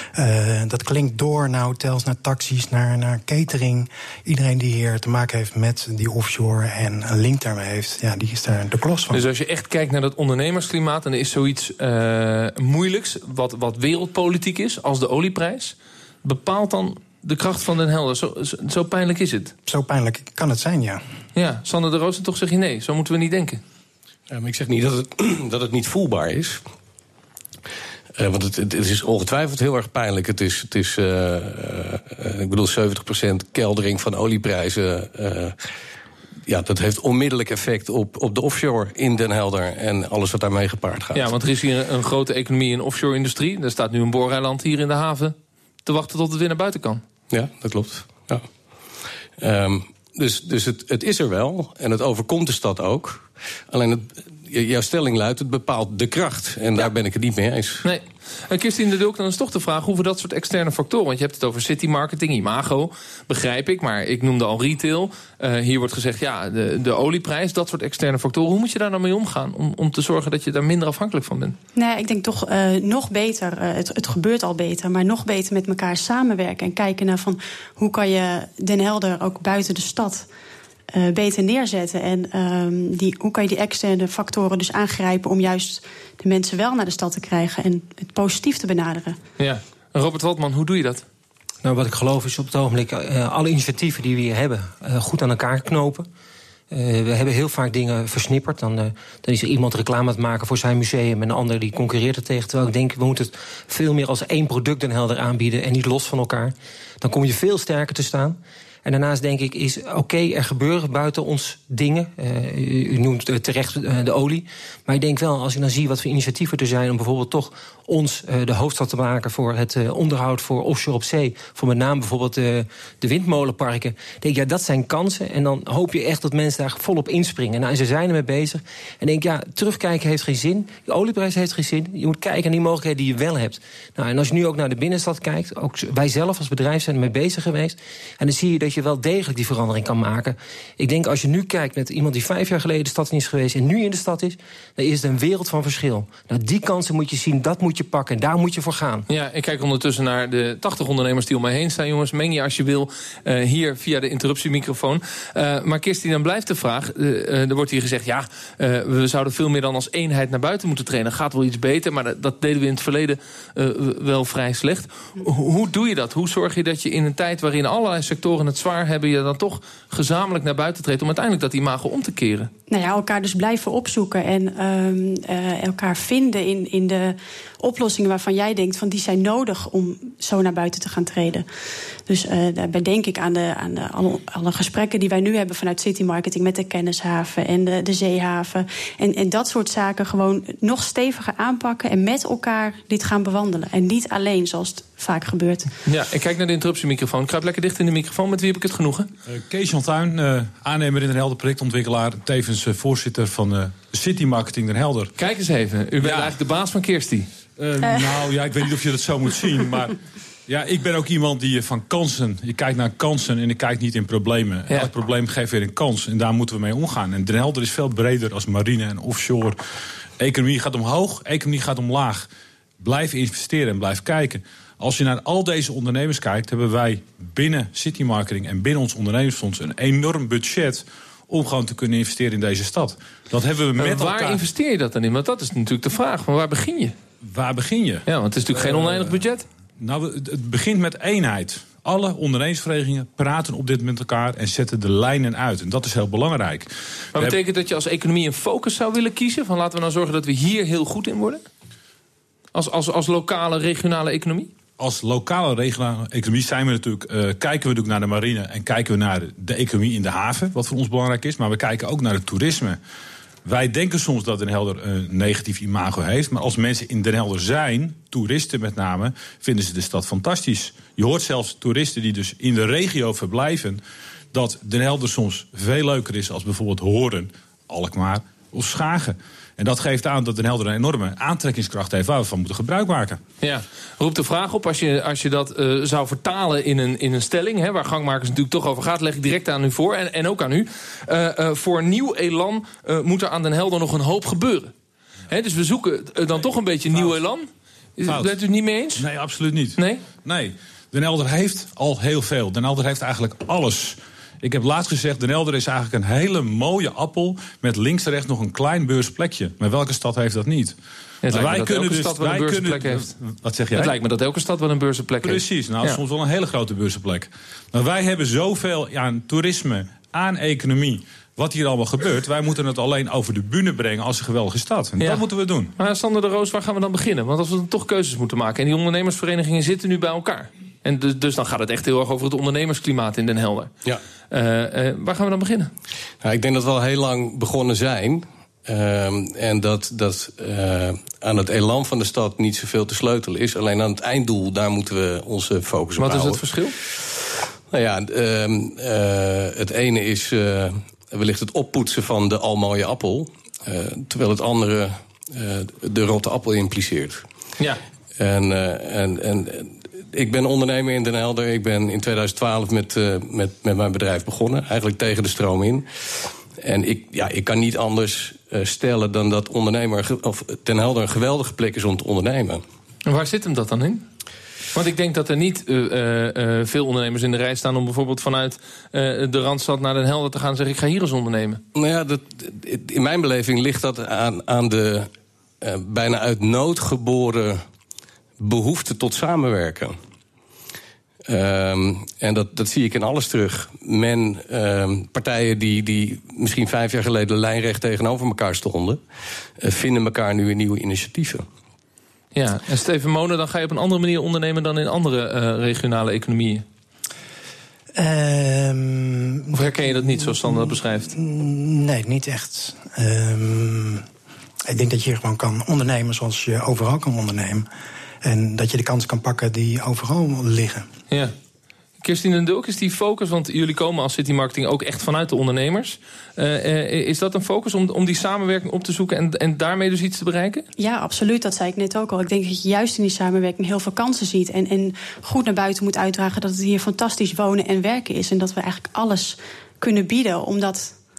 Uh, dat klinkt door naar hotels, naar taxis, naar, naar catering. Iedereen die hier te maken heeft met die offshore en een link daarmee heeft, ja, die is daar de klos van. Dus als je echt kijkt naar dat ondernemersklimaat, dan is zoiets moeilijks, wat, wat wereldpolitiek is, als de olieprijs, bepaalt dan de kracht van Den Helder. Zo, zo, pijnlijk is het. Zo pijnlijk kan het zijn, ja. Ja, Sander de Roos, toch zeg je nee. Zo moeten we niet denken. Ja, maar ik zeg niet dat het, dat het niet voelbaar is. Uh, want het, het, is ongetwijfeld heel erg pijnlijk. Het is, het is uh, uh, ik bedoel, 70% keldering van olieprijzen. ja, dat heeft onmiddellijk effect op, op de offshore in Den Helder en alles wat daarmee gepaard gaat. Ja, want er is hier een grote economie in offshore-industrie. Er staat nu een booreiland hier in de haven te wachten tot het weer naar buiten kan. Ja, dat klopt. Ja. Um, dus dus het, het is er wel en het overkomt de stad ook. Alleen het, jouw stelling luidt, het bepaalt de kracht. En ja. daar ben ik het niet mee eens. Nee. En Kirstien de Dulk, dan is toch de vraag hoe we dat soort externe factoren... want je hebt het over city marketing, imago, begrijp ik... maar ik noemde al retail. Uh, hier wordt gezegd, ja, de, de olieprijs, dat soort externe factoren. Hoe moet je daar nou mee omgaan om, om te zorgen dat je daar minder afhankelijk van bent? Nee, ik denk toch uh, nog beter, uh, het, het gebeurt al beter... maar nog beter met elkaar samenwerken en kijken naar van... hoe kan je Den Helder ook buiten de stad... uh, beter neerzetten. En um, die, hoe kan je die externe factoren dus aangrijpen om juist de mensen wel naar de stad te krijgen en het positief te benaderen? Ja, Robert Waldman, hoe doe je dat? Nou, wat ik geloof is op het ogenblik uh, alle initiatieven die we hier hebben uh, goed aan elkaar knopen. Uh, we hebben heel vaak dingen versnipperd. Dan, uh, dan is er iemand reclame aan het maken voor zijn museum... en een ander die concurreert er tegen. Terwijl ik denk, we moeten het veel meer als één product Den Helder aanbieden... en niet los van elkaar. Dan kom je veel sterker te staan. En daarnaast denk ik, is oké, er gebeuren buiten ons dingen. Uh, u, noemt terecht uh, de olie. Maar ik denk wel, als ik dan zie wat voor initiatieven er zijn... om bijvoorbeeld toch ons de hoofdstad te maken... voor het onderhoud voor offshore op zee. Voor met name bijvoorbeeld de windmolenparken. denk ja, dat zijn kansen. En dan hoop je echt dat mensen daar volop inspringen. Nou, en ze zijn ermee bezig. En denk ja, terugkijken heeft geen zin. De olieprijs heeft geen zin. Je moet kijken naar die mogelijkheden die je wel hebt. Nou, en als je nu ook naar de binnenstad kijkt... ook wij zelf als bedrijf zijn ermee bezig geweest. En dan zie je dat je wel degelijk die verandering kan maken. Ik denk als je nu kijkt met iemand die vijf jaar geleden de stad in is geweest... en nu in de stad is, dan is het een wereld van verschil. Nou, die kansen moet je zien, dat moet je pakken en daar moet je voor gaan. Ja, ik kijk ondertussen naar de 80 ondernemers die om mij heen staan. Jongens, meng je als je wil uh, hier via de interruptiemicrofoon. Uh, maar Kirstie, dan blijft de vraag. Uh, er wordt hier gezegd, ja, we zouden veel meer dan als eenheid naar buiten moeten trainen. Gaat wel iets beter, maar dat, dat deden we in het verleden wel vrij slecht. Hoe doe je dat? Hoe zorg je dat je in een tijd waarin allerlei sectoren het zwaar hebben... je dan toch gezamenlijk naar buiten treedt... om uiteindelijk dat imago om te keren? Nou ja, elkaar dus blijven opzoeken en um, elkaar vinden in, in de oplossingen waarvan jij denkt van die zijn nodig om zo naar buiten te gaan treden. Dus uh, daarbij denk ik aan, de, aan de, alle, alle gesprekken die wij nu hebben vanuit City Marketing met de kennishaven en de, de zeehaven. En, en dat soort zaken gewoon nog steviger aanpakken en met elkaar dit gaan bewandelen. En niet alleen zoals het vaak gebeurt. Ja, ik kijk naar de interruptiemicrofoon. Kruip lekker dicht in de microfoon. Met wie heb ik het genoegen? Uh, Kees Jan Tuin, uh, aannemer in Den Helder, projectontwikkelaar. Tevens uh, voorzitter van City Marketing Den Helder. Kijk eens even. U bent ja. eigenlijk de baas van Kirstie. Uh, nou ja, ik weet niet of je dat zo moet zien. Maar ja, ik ben ook iemand die van kansen... Je kijkt naar kansen en ik kijk niet in problemen. Ja. Elk probleem geeft weer een kans en daar moeten we mee omgaan. En Den Helder is veel breder als marine en offshore. Economie gaat omhoog, economie gaat omlaag. Blijf investeren en blijf kijken. Als je naar al deze ondernemers kijkt... hebben wij binnen City Marketing en binnen ons ondernemersfonds... een enorm budget om gewoon te kunnen investeren in deze stad. Dat hebben we met maar waar elkaar... investeer je dat dan in? Want dat is natuurlijk de vraag. Maar waar begin je? Waar begin je? Ja, want het is natuurlijk geen oneindig budget. Nou, het begint met eenheid. Alle ondernemingsverenigingen praten op dit met elkaar en zetten de lijnen uit. En dat is heel belangrijk. Maar we betekent dat je als economie een focus zou willen kiezen? Van laten we nou zorgen dat we hier heel goed in worden? Als, als, als lokale, regionale economie? als lokale regionale economie zijn we natuurlijk, uh, kijken we natuurlijk naar de marine en kijken we naar de, economie in de haven, wat voor ons belangrijk is. Maar we kijken ook naar het toerisme. Wij denken soms dat Den Helder een negatief imago heeft. Maar als mensen in Den Helder zijn, toeristen met name, vinden ze de stad fantastisch. Je hoort zelfs toeristen die dus in de regio verblijven, dat Den Helder soms veel leuker is als bijvoorbeeld Horen, Alkmaar of Schagen. En dat geeft aan dat Den Helder een enorme aantrekkingskracht heeft waar we van moeten gebruik maken. Ja, roept de vraag op als je, als je dat uh, zou vertalen in een, in een stelling, hè, waar gangmakers natuurlijk toch over gaat, leg ik direct aan u voor en, en ook aan u. Uh, uh, voor nieuw elan moet er aan Den Helder nog een hoop gebeuren. Hè, dus we zoeken dan toch een beetje Fout. nieuw elan. Fout. Bent u het niet mee eens? Nee, absoluut niet. Nee? Nee. Den Helder heeft al heel veel. Den Helder heeft eigenlijk alles. Ik heb laatst gezegd, Den Helder is eigenlijk een hele mooie appel... met links en rechts nog een klein beursplekje. Maar welke stad heeft dat niet? Ja, het wij kunnen dus, stad wel een beurzenplek kunnen, heeft. Wat zeg jij? Het lijkt me dat elke stad wel een Precies, heeft. Precies, nou ja. soms wel een hele grote beurzenplek. Maar wij hebben zoveel aan toerisme, aan economie wat hier allemaal gebeurt. Wij moeten het alleen over de bühne brengen als een geweldige stad. En ja. dat moeten we doen. Maar Sander de Roos, waar gaan we dan beginnen? Want als we dan toch keuzes moeten maken... en die ondernemersverenigingen zitten nu bij elkaar... En dus, dus, dan gaat het echt heel erg over het ondernemersklimaat in Den Helder. Ja. Uh, uh, waar gaan we dan beginnen? Nou, ik denk dat we al heel lang begonnen zijn. Uh, en dat, dat uh, aan het elan van de stad niet zoveel te sleutelen is. Alleen aan het einddoel, daar moeten we onze focus op houden. Wat is het verschil? Nou ja, ehm, het ene is wellicht het oppoetsen van de al mooie appel. terwijl het andere de rotte appel impliceert. Ja. En, en, en ik ben ondernemer in Den Helder. Ik ben in 2012 met, uh, met, met mijn bedrijf begonnen. Eigenlijk tegen de stroom in. En ik, ja, ik kan niet anders uh, stellen dan dat ondernemer, of Den Helder een geweldige plek is om te ondernemen. En waar zit hem dat dan in? Want ik denk dat er niet uh, uh, veel ondernemers in de rij staan... om bijvoorbeeld vanuit de Randstad naar Den Helder te gaan en zeggen... ik ga hier eens ondernemen. Nou ja, dat, in mijn beleving ligt dat aan, aan de bijna uit nood geboren behoefte tot samenwerken. Um, en dat, dat zie ik in alles terug. Men, um, partijen die, die misschien vijf jaar geleden lijnrecht tegenover elkaar stonden, uh, vinden elkaar nu in nieuwe initiatieven. Ja, en Steven Monen, dan ga je op een andere manier ondernemen dan in andere uh, regionale economieën. Um, of herken je dat niet zoals Sander dat beschrijft? Nee, niet echt. ik denk dat je gewoon kan ondernemen zoals je overal kan ondernemen. En dat je de kansen kan pakken die overal liggen. Ja. Kirstine en Dulk, is die focus, want jullie komen als City Marketing ook echt vanuit de ondernemers. Uh, is dat een focus om, om die samenwerking op te zoeken en, en daarmee dus iets te bereiken? Ja, absoluut. Dat zei ik net ook al. Ik denk dat je juist in die samenwerking heel veel kansen ziet. En, en goed naar buiten moet uitdragen dat het hier fantastisch wonen en werken is. En dat we eigenlijk alles kunnen bieden, omdat